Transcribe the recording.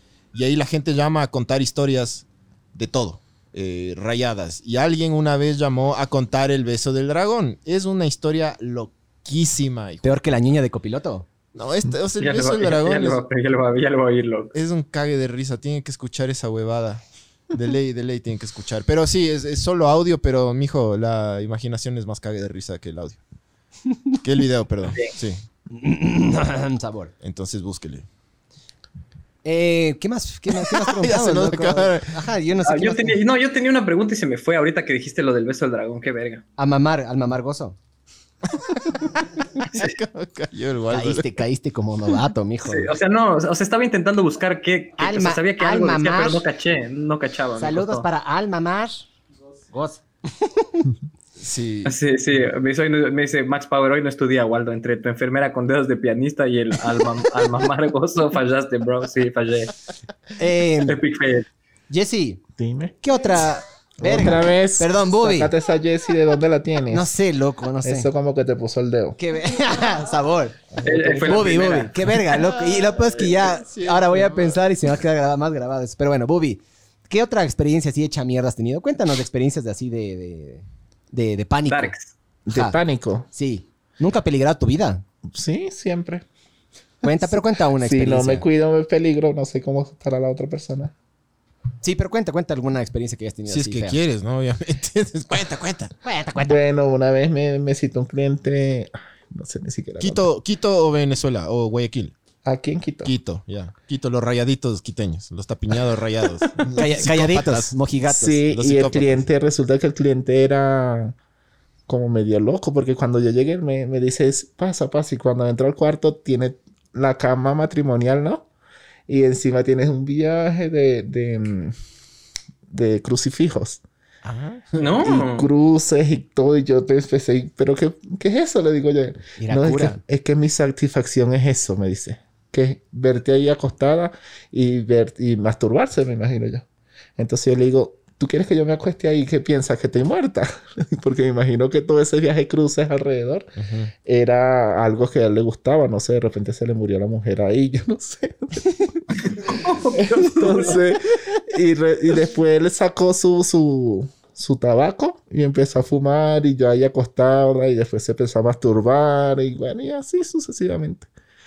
Y ahí la gente llama a contar historias de todo, eh, rayadas. Y alguien una vez llamó a contar el beso del dragón. Es una historia loquísima. hijo. Peor que la niña de copiloto. No, este, o sea, el Ya le beso va- del ya- ya dragón le es- va- ya le va- ya le va a oír, loco. es un cague de risa. Tienen que escuchar esa huevada. De ley, de ley tienen que escuchar. Pero sí, es, es solo audio, pero mijo, la imaginación es más cague de risa que el audio. Que el video, perdón. Sí. Sabor. Entonces búsquele. Eh, ¿Qué más? ¿Qué más? ¿Qué más preguntamos, se nos loco? acaba. Ajá, yo no sé. Ah, qué yo más- tenía, no, yo tenía una pregunta y se me fue ahorita que dijiste lo del beso del dragón, qué verga. A mamar, al mamar gozo. Cayó el Waldo. Caíste, caíste como novato, mijo. Sí, o sea, no, o sea, estaba intentando buscar qué, qué- o sea, Alma- sabía que algo alma decía, más. pero no caché, no cachaba. me Saludos costó. para al mamar gozo. Sí. Sí, sí, me dice, hoy no- me dice Max Power, hoy no estudia, Waldo, entre tu enfermera con dedos de pianista y el alma, alma margoso, fallaste, bro, sí, fallé. Eh, Epic fail. Jesse, Dime. ¿qué otra? Verga. Otra vez. Perdón, Bubi. Sácate esa Jessie, ¿de dónde la tienes? No sé, loco, no sé. Eso como que te puso el dedo. Qué ver- sabor. Eh, eh, fue la Bubi, primera. Bubi. Qué verga, loco. Y lo peor es que ya ahora voy a pensar y se me va a quedar grabado- más grabado. eso. Pero bueno, Bubi, ¿qué otra experiencia así hecha mierda has tenido? Cuéntanos de experiencias de así de, de, de, de pánico. Darks. De Ajá. pánico. Sí. Nunca ha peligrado tu vida. Sí, siempre. Cuenta, pero cuenta una Si experiencia. no me cuido, me peligro. No sé cómo estará la otra persona. Sí, pero cuenta, cuenta alguna experiencia que hayas tenido. Si es así que fea. quieres, ¿no? Obviamente. cuenta, cuenta. Cuenta, cuenta. Bueno, una vez me, me citó un cliente. ay, No sé ni siquiera. Quito, Quito o Venezuela o Guayaquil. ¿A quién quitó? Quito, ya. Quito, los rayaditos quiteños. Los tapiñados rayados. Calla- Psicópatas. calladitos, mojigatos. Sí, los y el psicópatas. cliente, resulta que el cliente era como medio loco, porque cuando yo llegué me, me dice, "Es- pasa, pasa, y cuando entro al cuarto tiene la cama matrimonial, ¿no? Y encima tienes un viaje de, de, mm, de crucifijos, No. cruces y todo, y yo te empecé, pero qué, ¿qué es eso? Le digo yo. Y la No, es que, cura. es que mi satisfacción es eso, me dice, que es verte ahí acostada y, ver, y masturbarse, me imagino yo. Entonces yo le digo, ¿tú quieres que yo me acueste ahí? ¿Qué piensas? ¿Que estoy muerta? Porque me imagino que todo ese viaje cruces alrededor era algo que a él le gustaba. No sé, de repente se le murió la mujer ahí, yo no sé. Entonces, y, re- y después él sacó su, su, su tabaco y empezó a fumar y yo ahí acostada y después se empezó a masturbar y bueno, y así sucesivamente.